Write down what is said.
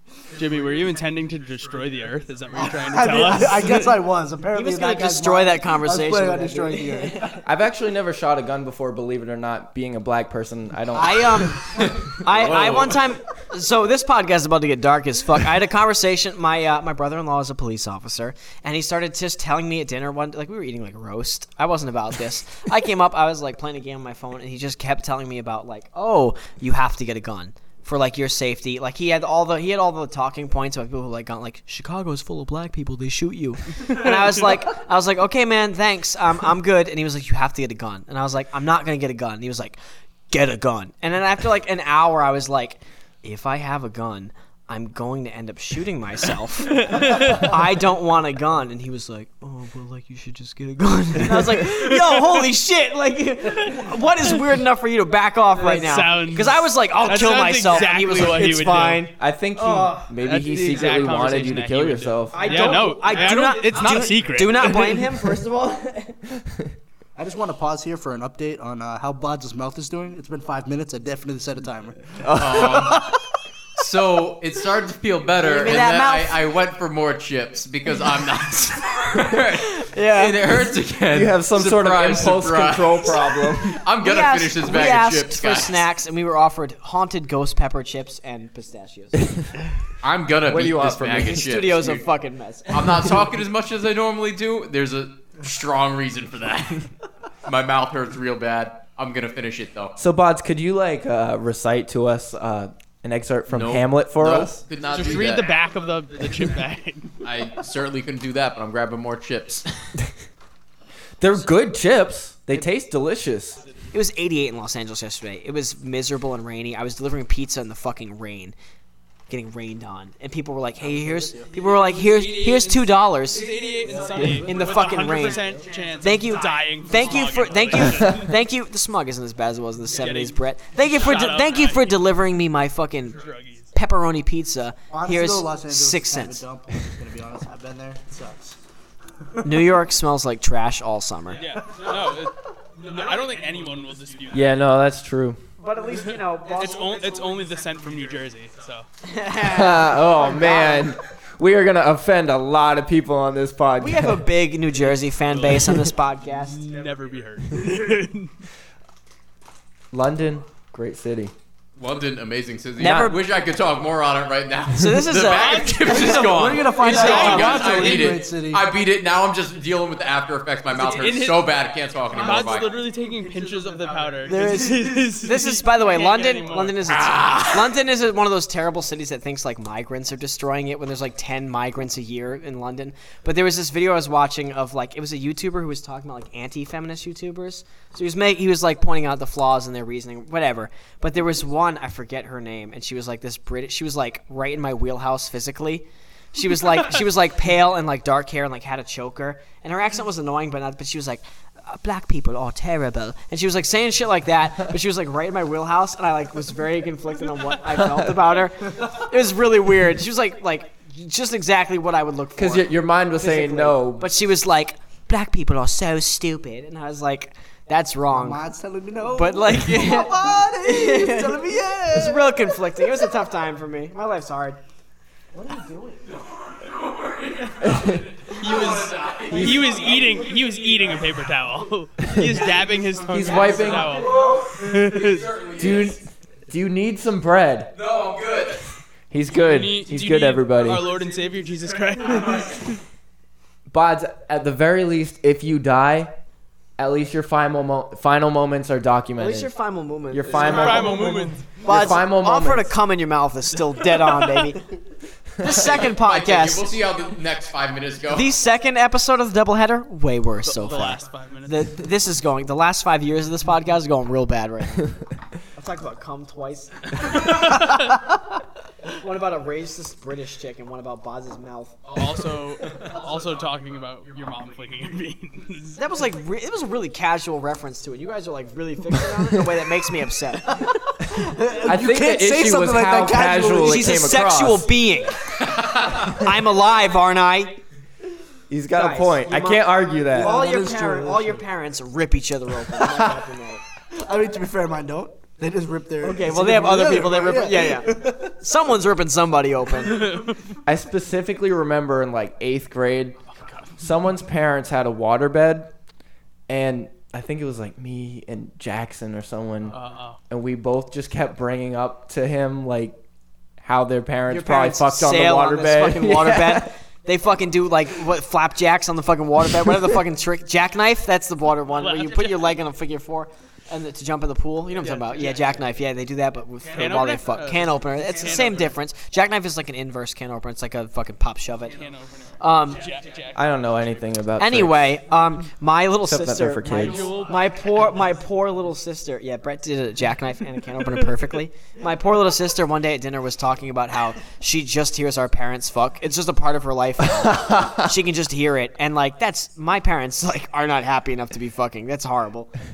Jimmy, were you intending to destroy the earth? Is that what you're trying to I, tell mean, us? I, I guess I was. Apparently, He was in gonna that guy's destroy mind, that conversation. I was planning with on that dude. destroying the earth. I've actually never shot a gun before, believe it or not. Being a black person, I don't. I um, I, I Whoa. one time. So this podcast is about to get dark as fuck. I had a conversation. My uh, my brother in law is a police officer, and he started just telling me at dinner one like we were eating like roast. I wasn't about this. I came up. I was like playing a game on my phone, and he just kept telling me about like, oh, you have to get a gun. For like your safety, like he had all the he had all the talking points about people who like gone like Chicago is full of black people, they shoot you, and I was like I was like okay man thanks um, I'm good, and he was like you have to get a gun, and I was like I'm not gonna get a gun, and he was like get a gun. And then after like an hour, I was like, if I have a gun, I'm going to end up shooting myself. I don't want a gun. And he was like, oh, well, like, you should just get a gun. And I was like, yo, holy shit. Like, what is weird enough for you to back off right now? That sounds- Because I was like, I'll that kill sounds myself. and he was exactly like, what he it's would do. fine. I think he, maybe oh, that's he the exact secretly wanted you conversation to that kill he would do. yourself. yeah, no, I do don't- not. It's not do, a secret. Do not blame him, first of all. I just want to pause here for an update on uh, how Blodge's mouth is doing. It's been five minutes. I definitely set a timer. Um, So it started to feel better, Give and me that then I, mouth. I went for more chips because I'm not. Yeah. and it hurts again. You have some sort of Surprise, impulse surprise. control problem. I'm gonna We asked- finish this we bag asked of chips, for guys. snacks, and we were offered haunted ghost pepper chips and pistachios. I'm gonna What do beat you want this from bag me? of The chips. studio's a dude. fucking mess. I'm not talking as much as I normally do. There's a strong reason for that. My mouth hurts real bad. I'm gonna finish it though. So, Bods, could you like uh, recite to us uh, an excerpt from Nope. Hamlet for Nope. us? Could not Just do read that. the back of the, the chip bag. I certainly couldn't do that, but I'm grabbing more chips. They're good chips. They taste delicious. It was 88 in Los Angeles yesterday. It was miserable and rainy. I was delivering pizza in the fucking rain, getting rained on, and people were like, "Hey, here's." People were like, "Here's here's two dollars." in the fucking rain. Thank you, Dying. from Thank you smog for and thank you malaria. thank you. The smog isn't as bad as it was in the 70s, Brett. Thank you for Shut de- up, thank you Brad. for delivering me my fucking Druggies. pepperoni pizza. Honestly, Here's though, Los Angeles six is kind of a cents. dump. I'm just gonna be honest. I've been there. It sucks. New York smells like trash all summer. Yeah. No, it, no, I don't think anyone will dispute. Yeah, no, that's true. But at least you know. that. It's only it's only the scent from New Jersey. So oh man, we are gonna offend a lot of people on this podcast. We have a big New Jersey fan base on this podcast. never be heard. London, great city. London, amazing city. Never- I wish I could talk more on it right now. So this is the a- bag of chips is gonna- gone. when are you gonna find It's out gone, how guys. God's I a beat great it. city? I beat it. Now I'm just dealing with the after effects. My mouth In hurts his- so bad I can't talk anymore. God's Bye. literally taking pinches of the powder. There is- This is, by the way, London. London is a London is one of those terrible cities that thinks like migrants are destroying it when there's like ten migrants a year in London. But there was this video I was watching of like it was a YouTuber who was talking about like anti-feminist YouTubers. So he was make, he was like pointing out the flaws in their reasoning, whatever. But there was one I forget her name, and she was like this British. She was like right in my wheelhouse physically. She was like she was like pale and like dark hair and like had a choker, and her accent was annoying, but not. But she was like. "Uh, Black people are terrible, and she was like saying shit like that, but she was like right in my wheelhouse, and I like was very conflicted on what I felt about her. It was really weird. She was like like just exactly what I would look for. Because your, your mind was saying Basically. no, But she was like, black people are so stupid. And I was like, That's wrong. Mine's telling me no. But like, my it's body's telling me yes. real conflicting. It was a tough time for me. My life's hard. He was he was eating he was eating a paper towel. he is dabbing his tongue. He's on his wiping. Towel. Certainly Do you, is. do you need some bread? No, I'm good. He's good. Do you need- He's do you good, need everybody. Our Lord and Savior Jesus Christ. Bods, at the very least, if you die, at least your final mo- final moments are At documented. least your final movement. Your final, Primal movement. Bods, final offer to moments. come in your mouth is still dead on, baby. The second I take you. We'll podcast, see how the next five minutes go. the second episode of the doubleheader, way worse so The far. last five minutes. The, this is going. The last five years of this podcast is going real bad right now. I've talked about cum twice. one about a racist British chick, and one about Boz's mouth. also, also talking about your mom flicking your beans. That was like re- it was a really casual reference to it. You guys are like really fixated on it in a way that makes me upset. I think can't the say issue was something like how that casually. casual it She's a came sexual across. being. I'm alive, aren't I? He's got a Guys, point. you I can't argue that. all that your is true, parent, that all is your parents rip each other open. That's happening. I mean, to be fair, mine don't. They just rip their. okay, well they have other people that rip. Yeah, Yeah, yeah. Someone's ripping somebody open. I specifically remember in like eighth grade, someone's parents had a waterbed, and I think it was like me and Jackson or someone, Uh-oh. and we both just kept bringing up to him like how their parents, Your probably parents fucked on the sail on this waterbed. fucking waterbed. They fucking do like what flapjacks on the fucking waterbed. Whatever the fucking trick, jackknife. That's the water one where you put your leg on a figure four. And to jump in the pool, you know what I'm talking about? Yeah, jackknife. Yeah, they do that, but with, Can while they opener? fuck, Uh, can opener. It's the can same opener. difference. Jackknife is like an inverse can opener. It's like a fucking pop shove it. Can't open it. Um, Jack, Jack. I don't know anything about. Anyway, um, my little Except that they're sister, for my- kids. My, poor, my poor little sister. Yeah, Brett did a jackknife and a can opener perfectly. My poor little sister one day at dinner was talking about how she just hears our parents fuck. It's just a part of her life. she can just hear it, and like that's my parents like are not happy enough to be fucking. That's horrible.